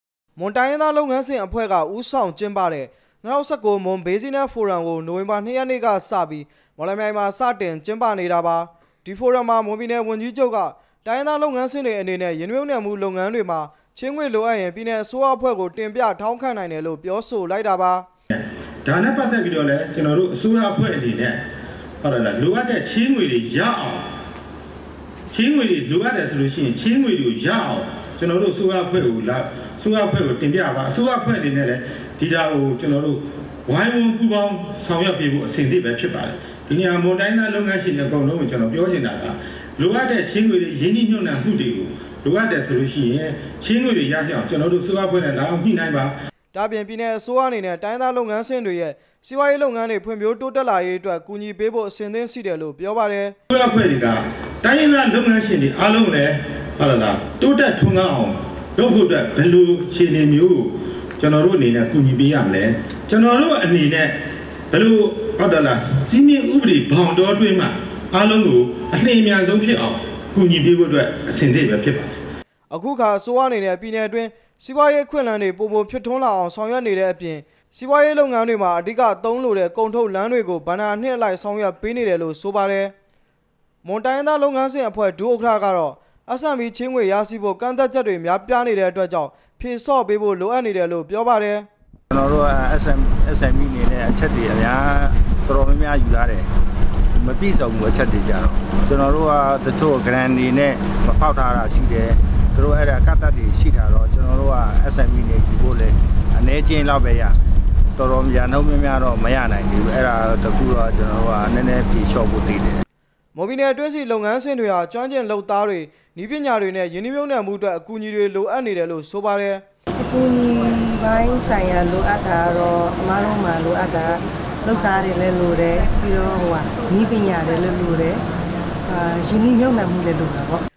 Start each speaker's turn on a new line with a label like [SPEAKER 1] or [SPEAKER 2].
[SPEAKER 1] မွန်တိုင်းရင်းသားလုပ်ငန်းစဉ်အဖွဲ့ကဦးဆောင်ကျင်းပတဲ့2019မွန်ဘေးစီနယ်ဖိုရမ်ကိုနိုဝင်ဘာ2ရက်နေ့ကစပြီးမော်လမြိုင်မှာစတင်ကျင်းပနေတာပါဒီဖိုရမ်မှာမွန်ပြည်နယ်ဝန်ကြီးချုပ်ကတိုင်းရင်းသားလုပ်ငန်းစဉ်တွေအနေနဲ့ရင်းနှီးမြှုပ်နှံမှုလုပ်ငန်းတွေမှာချင်းငွေလိုအပ်ရင်ပြည်내အစိုးရအဖွဲ့ကိုတင်ပြထောင်းခံနိုင်တယ်လို့ပြောဆိုလိုက်တာပါ
[SPEAKER 2] ဒါနဲ့ပတ်သက်ပြီးတော့လည်းကျွန်တော်တို့အစိုးရအဖွဲ့အနေနဲ့ဟုတ်တယ်လားလိုအပ်တဲ့ချင်းငွေတွေရအောင်ချင်းငွေတွေလိုအပ်တယ်ဆိုလို့ရှိရင်ချင်းငွေတွေကိုရအောင်ကျွန်တော်တို့အစိုးရအဖွဲ့ကိုလာအစိုးရအဖွဲ့ကိုတင်ပြပါအစိုးရအဖွဲ့အနေနဲ့လည်းဒီဒါကိုကျွန်တော်တို့ဝိုင်းဝန်းပူးပေါင်းဆောင်ရွက်ပေးဖို့အဆင်သင့်ပဲဖြစ်ပါတယ်ဒီနေရာမွန်တိုင်းသားလုပ်ငန်းရှင်တွေအကုန်လုံးကိုကျွန်တော်ပြောချင်တာကလိုအပ်တဲ့ချင်းငွေတွေရင်းနှီးမြှုပ်နှံမှုတွေကိုလိုအပ်တယ်ဆိုလို့ရှိရင်ချင်းငွေတွေရရှိအောင်ကျွန်တော်တို့အစိုးရအဖွဲ့နဲ့လာအောင်ညှိနှိုင်းပါ
[SPEAKER 1] ဒါပြင်ပြည်내အစိုးရအနေနဲ့တိုင်းသားလုပ်ငန်းစဉ်တွေရဲ့စီးပွားရေးလုပ်ငန်းတွေဖွံ့ဖြိုးတိုးတက်လာရေးအတွက်ကူညီပေးဖို့အစဉ်သင့်ရှိတယ်လို့ပြောပါတယ်
[SPEAKER 2] အစိုးရအဖွဲ့တွေကတိုင်းရင်းသားလုပ်ငန်းရှင်တွေအားလုံးလည်းဟုတ်လားလားတိုးတက်ထွန်းကားအောင်လုပ်ဖို့အတွက်ဘယ်လိုအခြေအနေမျိုးကိုကျွန်တော်တို့အနေနဲ့ကူညီပေးရမလဲကျွန်တော်တို့အနေနဲ့ဘယ်လိုဟုတ်တယ်လားစီးမြင့်ဥပဒေဘောင်တော်အတွင်းမှာအားလုံးကိုအလျင်အမြန်ဆုံးဖြစ်အောင်ကူညီပေးဖို့အတွက်အစဉ်သင့်ပဲဖြစ်ပါတယ်
[SPEAKER 1] အခုခါအစိုးရအနေနဲ့ပြည်내အတွင်းစီးပွားရေးခွင့်လန်းတွေပုံပုံဖြစ်ထွန်းလာအောင်ဆောင်ရွက်နေတဲ့အပြင်စီးပွားရေးလုပ်ငန်းတွေမှာအဓိကသုံးလို့တဲ့ကုန်ထုတ်လမ်းတွေကိုဗန္နာနှစ်အလိုက်ဆောင်ရွက်ပေးနေတယ်လို့ဆိုပါတယ်။မွန်တိုင်းသားလုပ်ငန်းစဉ်အဖွဲ့ဒုဥက္ကဋ္ဌကတော့ SME ချင်းငွေရရှိဖို့ကန့်သက်ချက်တွေများပြားနေတဲ့အတွက်ကြောင့်ဖြေဆော့ပေးဖို့လိုအပ်နေတယ်လို့ပြောပါတယ်။
[SPEAKER 3] ကျွန်တော်တို့က SM SME အနေနဲ့အချက်တွေအများတော်တော်များများယူလာတယ်မပြည့်စုံဘူးအချက်တွေကြတော့ကျွန်တော်တို့ကတချို့ grant တွေနဲ့မဖောက်ထားတာရှိတယ် သူတို့အဲ့ဒါကတ်တတ်တွေရှိတာတော့ကျွန်တော်တို့က SME နဲ့ယူဖို့လေအနေချင်းလောက်ပဲရတော်တော်များနှုံးများများတော့မရနိုင်ဘူးအဲ့ဒါတခုတော့ကျွန်တော်တို့ကနည်းနည်းပြေလျှော့ဖို့တည်တယ်
[SPEAKER 1] မော်ဘီနယ်အတွင်းစီလုပ်ငန်းစဉ်တွေဟာကျွမ်းကျင်လုပ်သားတွေဤပညာတွေနဲ့ယင်းနှိမ့်မြုံနယ်မှုအတွက်အကူအညီတွေလိုအပ်နေတယ်လို့ဆိုပါတယ်
[SPEAKER 4] အကူအညီပိုင်းဆိုင်ရာလိုအပ်တာကတော့အမားတို့မှာလိုအပ်တာလောက်သားတွေလည်းလိုတယ်ပြီးတော့ဟိုဟာနီးပညာတွေလည်းလိုတယ်အာရင်းနှီးမြှုပ်နှံမှုလည်းလိုတာပေါ့